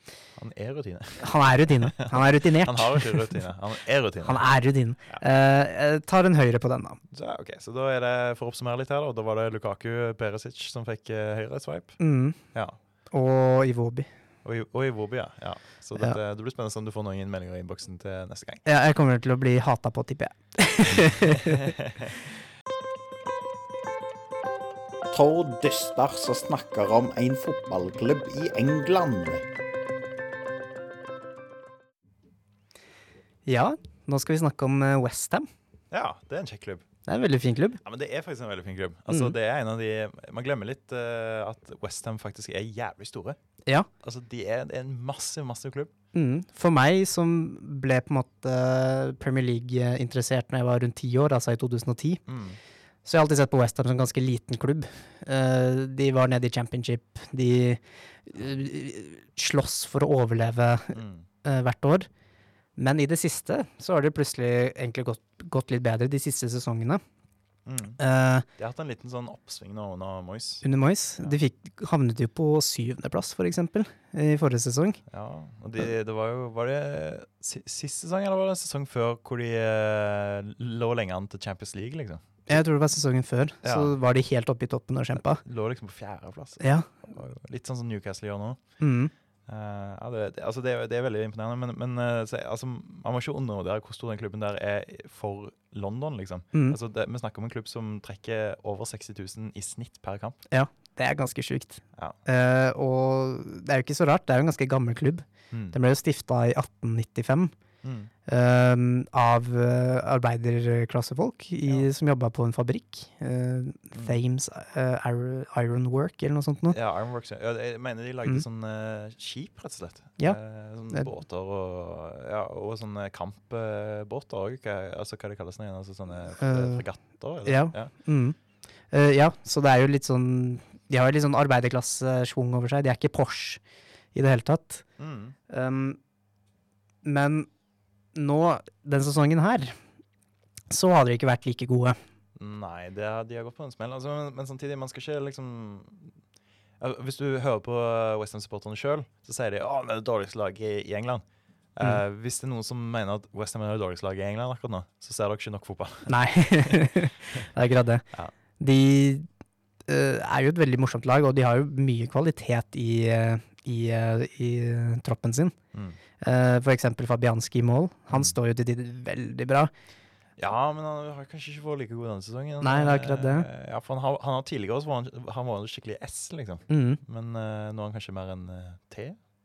han er rutine. Han er rutine. Han er rutinert. Han har ikke rutine, han er rutine. Han er rutinen. Eh, jeg tar en høyre på den, da. Så, ok, så da er det, for å oppsummere litt her, da, da var det Lukaku Perisic som fikk eh, høyre swipe. Mm. Ja. Og Iwobi. Og i, og i Wobi, ja. ja. Så dette, det blir spennende om du får noen meldinger i innboksen til neste gang. Ja, jeg kommer til å bli hata på, tipper jeg. Tord dyster som snakker om en fotballklubb i England. Ja, nå skal vi snakke om eh, Westham. Ja, det er en kjekk klubb. Det er en veldig fin klubb. Ja, men Det er faktisk en veldig fin klubb. Altså, Mm. det er en av de, Man glemmer litt eh, at Westham faktisk er jævlig store. Ja. Altså, de er, det er en massiv, massiv klubb. Mm. For meg som ble på en måte eh, Premier League-interessert når jeg var rundt ti år, altså i 2010, Mm. så jeg har alltid sett på Westham som en ganske liten klubb. Eh, De var nede i championship, de eh, slåss for å overleve Mm. eh, hvert år. Men i det siste så har det plutselig egentlig gått, gått litt bedre de siste sesongene. Mm. Eh, De har hatt en liten sånn oppsving nå under Moyes. under Moyes. De fikk, havnet jo på syvendeplass, for eksempel, i forrige sesong. Ja, og de, det var jo Var det si- sist sesong, eller var det en sesong før, hvor de eh, lå lenge an til Champions League, liksom? Jeg tror det var sesongen før. Ja. Så var de helt oppe i toppen og kjempa. Lå liksom på fjerdeplass. Ja. Det var jo Litt sånn som Newcastle gjør nå. Mm. Eh, ja, det, det, altså det, er- det er veldig imponerende, men, men eh, så, altså, man må ikke undervurdere hvor stor den klubben der er for London. liksom. Mm. Altså det, vi snakker om en klubb som trekker over 60 000 i snitt per kamp. Det er ganske sjukt. Ja. Eh, og det er jo ikke så rart, det er jo en ganske gammel klubb. Mm. Den ble jo stifta i 1895 Mm. eh, av eh, arbeiderklassefolk i, Ja. Mm. som jobba på en fabrikk. eh, Thames eh, Ar- Iron Work eller noe sånt noe. Ja, Ironworks. Ja, det- jeg mener de lagde Mm. sånn eh, skip, rett og slett. Ja. Eh, sånne Det- båter og, ja, og sånne kampbåter òg. Altså hva det kalles det igjen? Altså, sånne fre- Eh, fregatter? eller? ja. Mm. Eh, ja, så det er jo litt sånn De har jo litt sånn arbeiderklassesvung over seg. De er ikke Porsche i det hele tatt. Mm. Um, men nå, den sesongen her, så har dere ikke vært like gode. Nei, det har, de har gått på en smell. Altså, men, men samtidig, man skal ikke liksom Ja, Hvis du hører på eh, Westham-supporterne sjøl, så sier de at det er det dårligste laget i, i England. Eh, Mm. hvis det er noen som mener at Westham er det dårligste laget i England akkurat nå, så ser dere ikke nok fotball. Nei, det er akkurat det. Ja. De eh, er jo et veldig morsomt lag, og de har jo mye kvalitet i, eh, i, eh, i eh, troppen sin. Mm. Eh, for eksempel Fabianski i mål. Han Mm. står jo til tider veldig bra. Ja, men han har kanskje ikke vært like god denne sesongen. Nei, det er akkurat det. Eh, Ja, for han har, han har tidligere også vært han, han var en skikkelig S, liksom. Mm. Men eh, nå er han kanskje mer en eh, T.